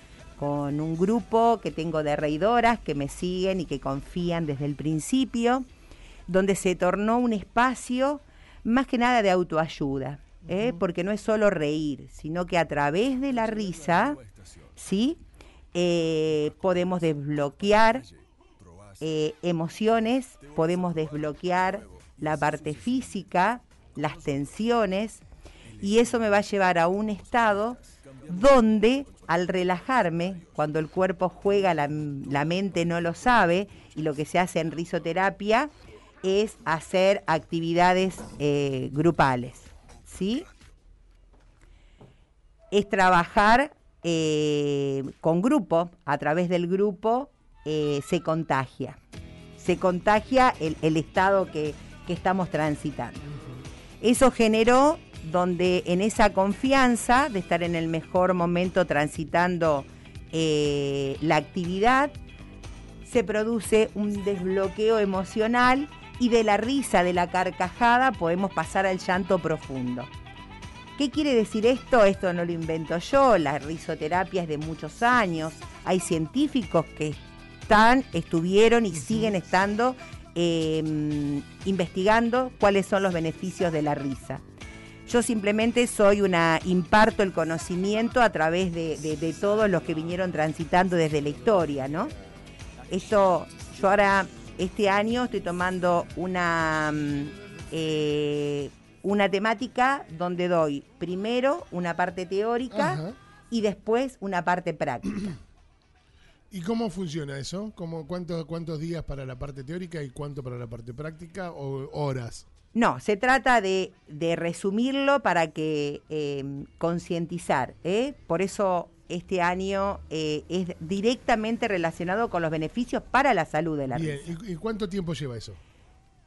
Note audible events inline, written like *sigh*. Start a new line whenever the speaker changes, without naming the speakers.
con un grupo que tengo de reidoras que me siguen y que confían desde el principio, donde se tornó un espacio más que nada de autoayuda, ¿eh? porque no es solo reír, sino que a través de la risa, ¿sí? Eh, podemos desbloquear eh, emociones, podemos desbloquear la parte física, las tensiones, y eso me va a llevar a un estado donde al relajarme, cuando el cuerpo juega, la, la mente no lo sabe, y lo que se hace en risoterapia es hacer actividades eh, grupales, ¿sí? Es trabajar eh, con grupo, a través del grupo eh, se contagia, se contagia el, el estado que, que estamos transitando. Eso generó donde en esa confianza de estar en el mejor momento transitando eh, la actividad, se produce un desbloqueo emocional y de la risa, de la carcajada, podemos pasar al llanto profundo. ¿Qué quiere decir esto? Esto no lo invento yo, la risoterapia es de muchos años, hay científicos que están, estuvieron y siguen estando eh, investigando cuáles son los beneficios de la risa. Yo simplemente soy una, imparto el conocimiento a través de, de- de todos los que vinieron transitando desde la historia, ¿no? Esto, yo ahora, este año estoy tomando una, mm, eh, una temática donde doy primero una parte teórica
Ajá.
y después una parte práctica. *clears throat*
¿Y cómo funciona eso? ¿Cómo, cuántos, ¿Cuántos días para la parte teórica y cuánto para la parte práctica o horas?
No, se trata de, de resumirlo para que eh, concientizar. ¿eh? Por eso este año eh, es directamente relacionado con los beneficios para la salud de la
Bien,
risa.
¿y, y cuánto tiempo lleva eso?